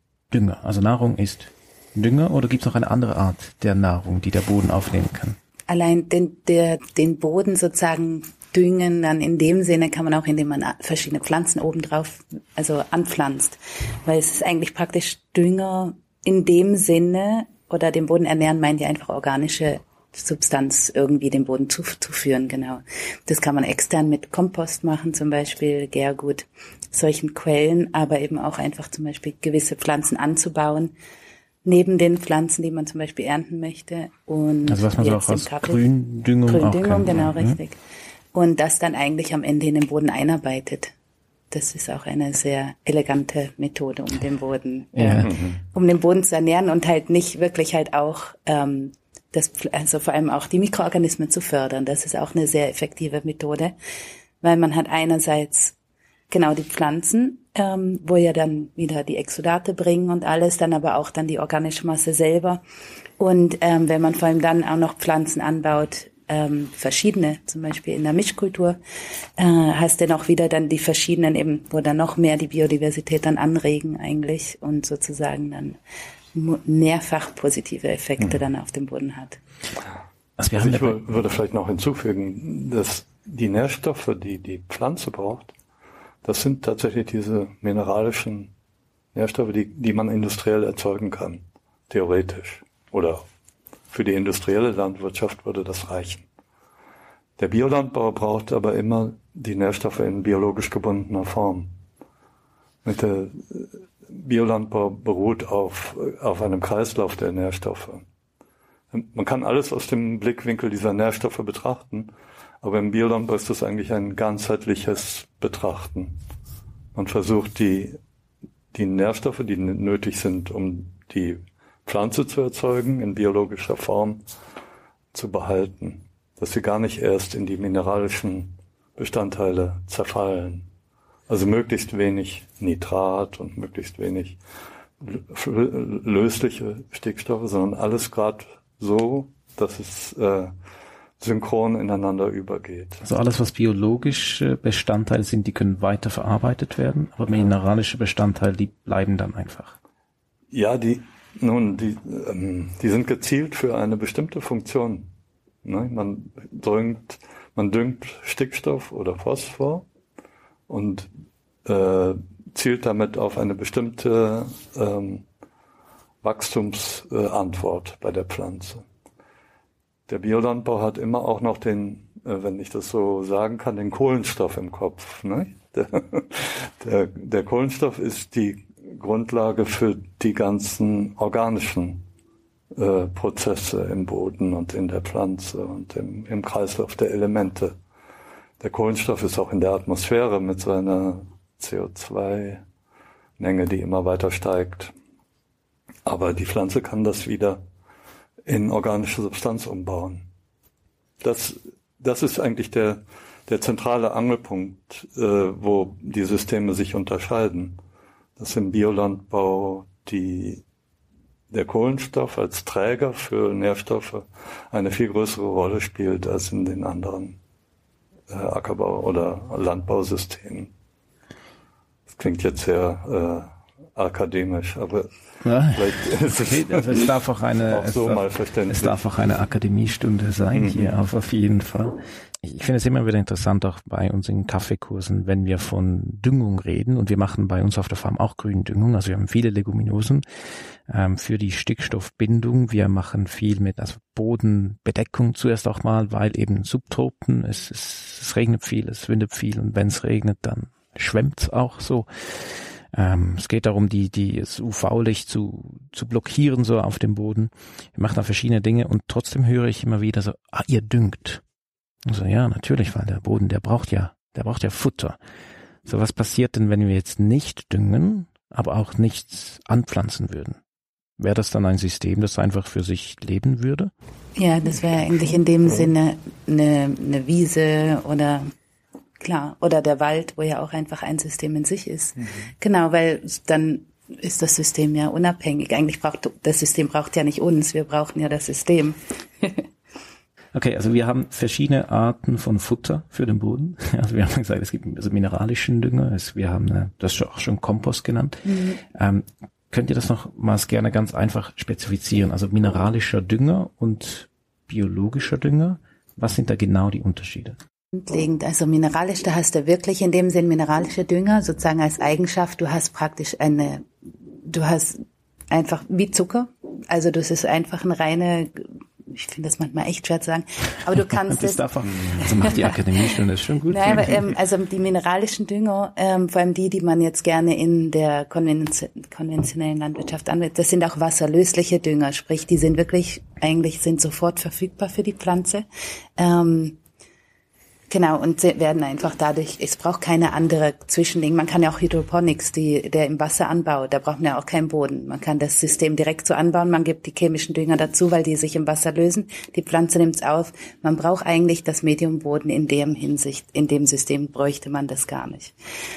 Dünger? Also Nahrung ist Dünger oder gibt es noch eine andere Art der Nahrung, die der Boden aufnehmen kann? allein den, der, den Boden sozusagen düngen, dann in dem Sinne kann man auch, indem man verschiedene Pflanzen obendrauf, also anpflanzt. Weil es ist eigentlich praktisch Dünger in dem Sinne, oder den Boden ernähren meint ja einfach organische Substanz irgendwie dem Boden zuzuführen, genau. Das kann man extern mit Kompost machen, zum Beispiel Gärgut, solchen Quellen, aber eben auch einfach zum Beispiel gewisse Pflanzen anzubauen, neben den Pflanzen, die man zum Beispiel ernten möchte. Und also was man so auch als Gründüngung Gründüngung, auch genau, mhm. richtig. Und das dann eigentlich am Ende in den Boden einarbeitet. Das ist auch eine sehr elegante Methode, um den Boden, ja. äh, um den Boden zu ernähren und halt nicht wirklich halt auch ähm, das, also vor allem auch die Mikroorganismen zu fördern. Das ist auch eine sehr effektive Methode, weil man hat einerseits genau die Pflanzen, ähm, wo ja dann wieder die Exudate bringen und alles, dann aber auch dann die organische Masse selber. Und ähm, wenn man vor allem dann auch noch Pflanzen anbaut, ähm, verschiedene, zum Beispiel in der Mischkultur, äh, hast du auch wieder dann die verschiedenen eben, wo dann noch mehr die Biodiversität dann anregen eigentlich und sozusagen dann mehrfach positive Effekte mhm. dann auf dem Boden hat. Also, also ich würde vielleicht noch hinzufügen, dass die Nährstoffe, die die Pflanze braucht, das sind tatsächlich diese mineralischen Nährstoffe, die, die man industriell erzeugen kann, theoretisch. Oder für die industrielle Landwirtschaft würde das reichen. Der Biolandbau braucht aber immer die Nährstoffe in biologisch gebundener Form. Mit der Biolandbau beruht auf, auf einem Kreislauf der Nährstoffe. Man kann alles aus dem Blickwinkel dieser Nährstoffe betrachten, aber im Biolandbau ist das eigentlich ein ganzheitliches Betrachten. Man versucht die, die Nährstoffe, die nötig sind, um die Pflanze zu erzeugen, in biologischer Form zu behalten, dass sie gar nicht erst in die mineralischen Bestandteile zerfallen. Also möglichst wenig Nitrat und möglichst wenig lösliche Stickstoffe, sondern alles gerade so, dass es äh, synchron ineinander übergeht. Also alles, was biologische Bestandteile sind, die können weiter verarbeitet werden, aber mineralische Bestandteile, die bleiben dann einfach. Ja, die, nun, die, ähm, die sind gezielt für eine bestimmte Funktion. Ne? Man düngt, man düngt Stickstoff oder Phosphor und äh, zielt damit auf eine bestimmte ähm, Wachstumsantwort äh, bei der Pflanze. Der Biolandbau hat immer auch noch den, äh, wenn ich das so sagen kann, den Kohlenstoff im Kopf. Ne? Der, der, der Kohlenstoff ist die Grundlage für die ganzen organischen äh, Prozesse im Boden und in der Pflanze und im, im Kreislauf der Elemente. Der Kohlenstoff ist auch in der Atmosphäre mit seiner CO2-Menge, die immer weiter steigt. Aber die Pflanze kann das wieder in organische Substanz umbauen. Das, das ist eigentlich der, der zentrale Angelpunkt, äh, wo die Systeme sich unterscheiden. Dass im Biolandbau die, der Kohlenstoff als Träger für Nährstoffe eine viel größere Rolle spielt als in den anderen äh, Ackerbau- oder Landbausystemen. Das klingt jetzt sehr äh, akademisch, aber ja. vielleicht also es darf auch eine auch so es, darf, es darf auch eine Akademiestunde sein mhm. hier, auf, auf jeden Fall. Ich finde es immer wieder interessant, auch bei uns in Kaffeekursen, wenn wir von Düngung reden und wir machen bei uns auf der Farm auch Gründüngung, also wir haben viele Leguminosen ähm, für die Stickstoffbindung. Wir machen viel mit also Bodenbedeckung zuerst auch mal, weil eben Subtropen, es, es, es regnet viel, es windet viel und wenn es regnet, dann schwemmt auch so. Ähm, es geht darum, die, die, das UV-Licht zu, zu blockieren, so auf dem Boden. Wir machen da verschiedene Dinge und trotzdem höre ich immer wieder so, ah, ihr düngt. Also ja, natürlich, weil der Boden, der braucht ja, der braucht ja Futter. So was passiert denn, wenn wir jetzt nicht düngen, aber auch nichts anpflanzen würden? Wäre das dann ein System, das einfach für sich leben würde? Ja, das wäre eigentlich in dem Sinne eine, eine Wiese oder Klar, oder der Wald, wo ja auch einfach ein System in sich ist. Mhm. Genau, weil dann ist das System ja unabhängig. Eigentlich braucht das System braucht ja nicht uns, wir brauchen ja das System. Okay, also wir haben verschiedene Arten von Futter für den Boden. Also wir haben gesagt, es gibt also mineralischen Dünger, es, wir haben äh, das auch schon Kompost genannt. Mhm. Ähm, könnt ihr das noch mal gerne ganz einfach spezifizieren? Also mineralischer Dünger und biologischer Dünger? Was sind da genau die Unterschiede? Grundlegend, also mineralisch, da hast du wirklich in dem Sinn mineralische Dünger sozusagen als Eigenschaft. Du hast praktisch eine, du hast einfach wie Zucker. Also das ist einfach eine reine ich finde das manchmal echt schwer zu sagen, aber du kannst das. Davon, also macht die Akademie schon, das ist schon gut. Nein, aber, ähm, also die mineralischen Dünger, ähm, vor allem die, die man jetzt gerne in der konventionellen Landwirtschaft anwendet, das sind auch wasserlösliche Dünger, sprich, die sind wirklich, eigentlich sind sofort verfügbar für die Pflanze. Ähm, Genau, und sie werden einfach dadurch, es braucht keine andere Zwischending. Man kann ja auch Hydroponics, die, der im Wasser anbaut, da braucht man ja auch keinen Boden. Man kann das System direkt so anbauen, man gibt die chemischen Dünger dazu, weil die sich im Wasser lösen. Die Pflanze nimmt es auf. Man braucht eigentlich das Medium Boden in dem Hinsicht, in dem System bräuchte man das gar nicht.